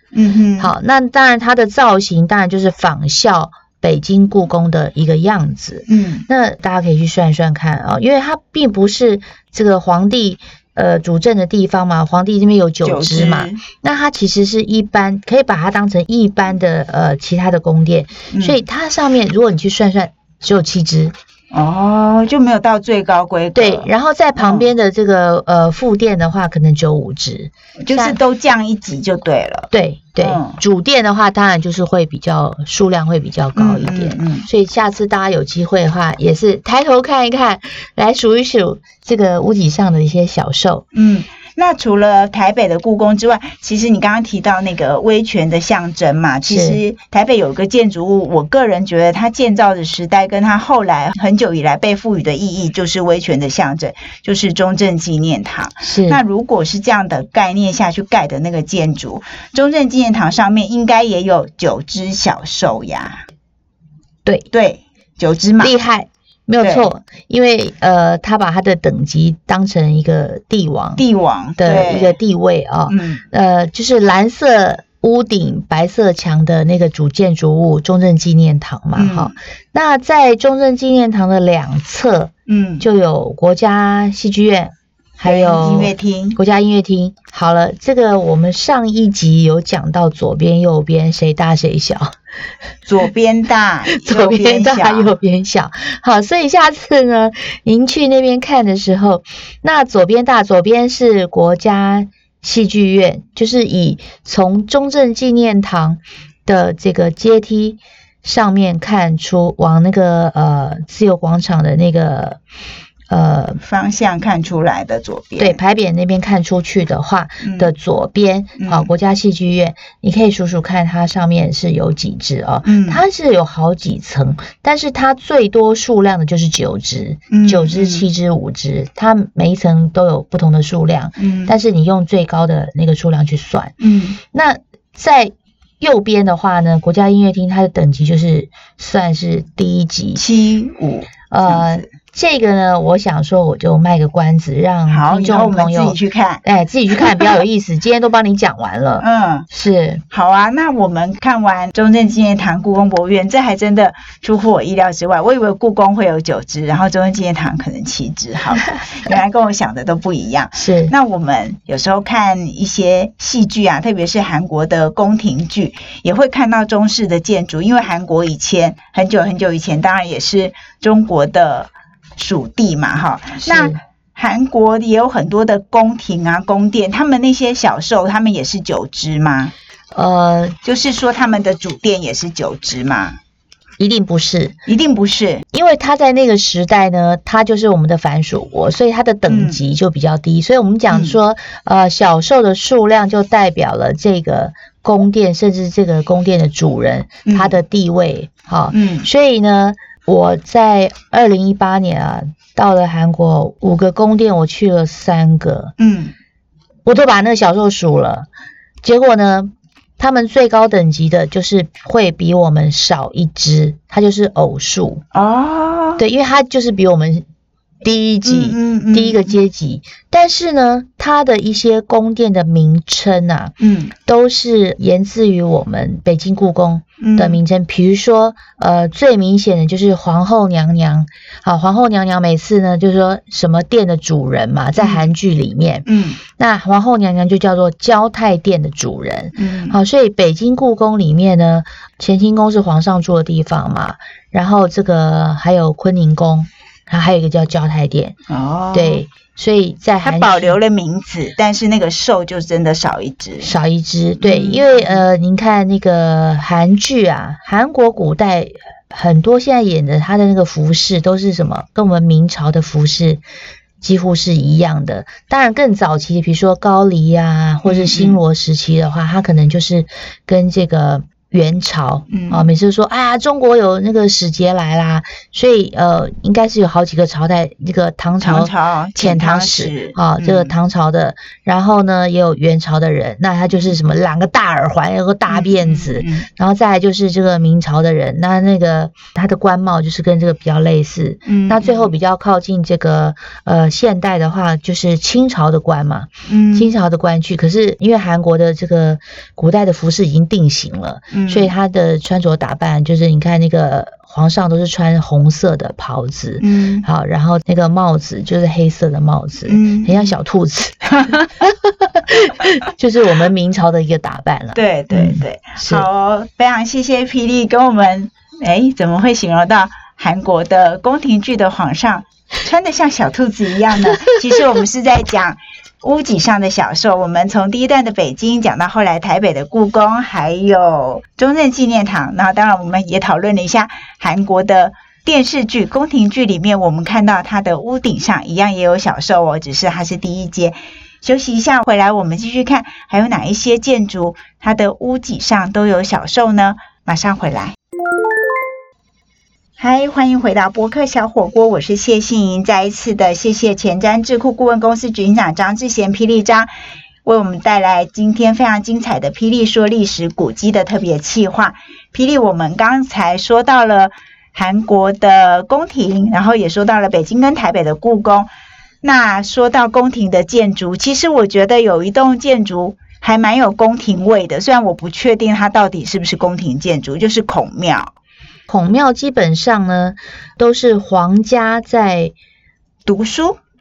嗯哼，好，那当然它的造型当然就是仿效北京故宫的一个样子。嗯那大家可以去算一算看啊、因为它并不是这个皇帝呃主政的地方嘛，皇帝这边有九支嘛，，那它其实是一般可以把它当成一般的呃其他的宫殿，嗯所以它上面如果你去算算只有七支，哦就没有到最高规格，对，然后在旁边的这个嗯呃副殿的话可能只有五支，就是都降一级就对了，对对嗯，主殿的话当然就是会比较数量会比较高一点。嗯嗯嗯所以下次大家有机会的话，也是抬头看一看，来数一数这个屋脊上的一些小兽。嗯，那除了台北的故宫之外，其实你刚刚提到那个威权的象征嘛，其实台北有一个建筑物，我个人觉得它建造的时代跟它后来很久以来被赋予的意义，就是威权的象征，就是中正纪念堂。是，那如果是这样的概念下去盖的那个建筑，中正纪念堂上面应该也有九只小兽呀。对对，九芝麻，厉害，没有错，因为呃，他把他的等级当成一个帝王帝王的对一个地位啊、嗯，呃，就是蓝色屋顶、白色墙的那个主建筑物中正纪念堂嘛，嗯哈、那在中正纪念堂的两侧嗯，就有国家戏剧院，还有音乐厅，国家音乐厅。好了，这个我们上一集有讲到左边右边谁大谁小，左边大， 左边大小，右边小。好，所以下次呢，您去那边看的时候，那左边大，左边是国家戏剧院，就是以从中正纪念堂的这个阶梯。上面看出往那个呃自由广场的那个呃方向看出来的左边，对，牌匾那边看出去的话，嗯的左边，嗯好、国家戏剧院，你可以数数看它上面是有几只哦。嗯，它是有好几层，但是它最多数量的就是九只，嗯九只、七，只、五只，它每一层都有不同的数量，嗯，但是你用最高的那个数量去算。嗯那在右边的话呢，国家音乐厅它的等级就是算是第一级，七五，呃，这个呢，我想说我就卖个关子，让好，嗯听以后我众们朋自己友去看，哎，自己去看比较有 意思。今天都帮你讲完了，嗯。是好啊，那我们看完中正纪念堂、故宫博物院，这还真的出乎我意料之外。我以为故宫会有九只，然后中正纪念堂可能七只，好了， 原来跟我想的都不一样。是，那我们有时候看一些戏剧啊，特别是韩国的宫廷剧，也会看到中式的建筑，因为韩国以前很久很久以前，当然也是中国的属地嘛，哈。是那韩国也有很多的宫廷啊、宫殿，他们那些小兽，他们也是九只吗？呃，就是说他们的主店也是九只嘛？一定不是，一定不是，因为它在那个时代呢，它就是我们的藩属国，所以它的等级就比较低。所以我们讲说，呃，小兽的数量就代表了这个宫殿，甚至这个宫殿的主人嗯他的地位。好、嗯所以呢，我在二零一八年啊，到了韩国五个宫殿，我去了三个。嗯我都把那个小兽数了，结果呢，他们最高等级的就是会比我们少一只，它就是偶数，哦，对，因为它就是比我们低一级，嗯嗯第一个，阶级。但是呢，它的一些宫殿的名称啊，嗯都是源自于我们北京故宫嗯的名称，比如说，呃，最明显的就是皇后娘娘，好，皇后娘娘每次呢就是说什么殿的主人嘛，在嗯韩剧里面，嗯那皇后娘娘就叫做交泰殿的主人。嗯，好，所以北京故宫里面呢，乾清宫是皇上住的地方嘛，然后这个还有坤宁宫，然后还有一个叫交泰殿，哦，，对，所以在它韩保剧留了名字，但是那个兽就真的少一只，少一只，对，嗯因为呃，您看那个韩剧啊，韩国古代很多现在演的，他的那个服饰都是什么，跟我们明朝的服饰几乎是一样的。当然，更早期，比如说高丽嗯啊，或是新罗时期的话，它可能就是跟这个。元朝嗯啊，每次说啊，中国有那个使节来啦，所以呃，应该是有好几个朝代，那个唐唐朝、朝遣唐使使啊，这个嗯唐朝的，然后呢也有元朝的人，那他就是什么两个大耳环，有个大辫子，嗯嗯然后再来就是这个明朝的人，那那个他的官帽就是跟这个比较类似。嗯那最后比较较靠近这个呃现代的话，就是清朝的官嘛，嗯清朝的官去。可是因为韩国的这个古代的服饰已经定型了，嗯所以他的穿着打扮就是你看那个皇上都是穿红色的袍子，嗯好，然后那个帽子就是黑色的帽子，嗯很像小 兔子，就是我们明朝的一个打扮了。，嗯对对对，是好哦，非常谢谢霹雳跟我们，哎，怎么会形容到韩国的宫廷剧的皇上穿得像小兔子一样呢？ 其实我们是在讲。屋脊上的小兽，我们从第一段的北京讲到后来台北的故宫，还有中正纪念堂。那当然，我们也讨论了一下韩国的电视剧、宫廷剧里面，我们看到它的屋顶上一样也有小兽哦，只是它是第一阶。休息一下，回来我们继续看还有哪一些建筑它的屋脊上都有小兽呢？马上回来。嗨，欢迎回到博客小火锅，我是谢杏莹。再一次的谢谢前瞻智库顾问公司执行长张志贤、霹雳张，为我们带来今天非常精彩的《霹雳说历史古迹》的特别企划。霹雳，我们刚才说到了韩国的宫廷，然后也说到了北京跟台北的故宫。那说到宫廷的建筑，其实我觉得有一栋建筑还蛮有宫廷味的，虽然我不确定它到底是不是宫廷建筑，就是孔庙。孔庙基本上呢都是皇家在读书，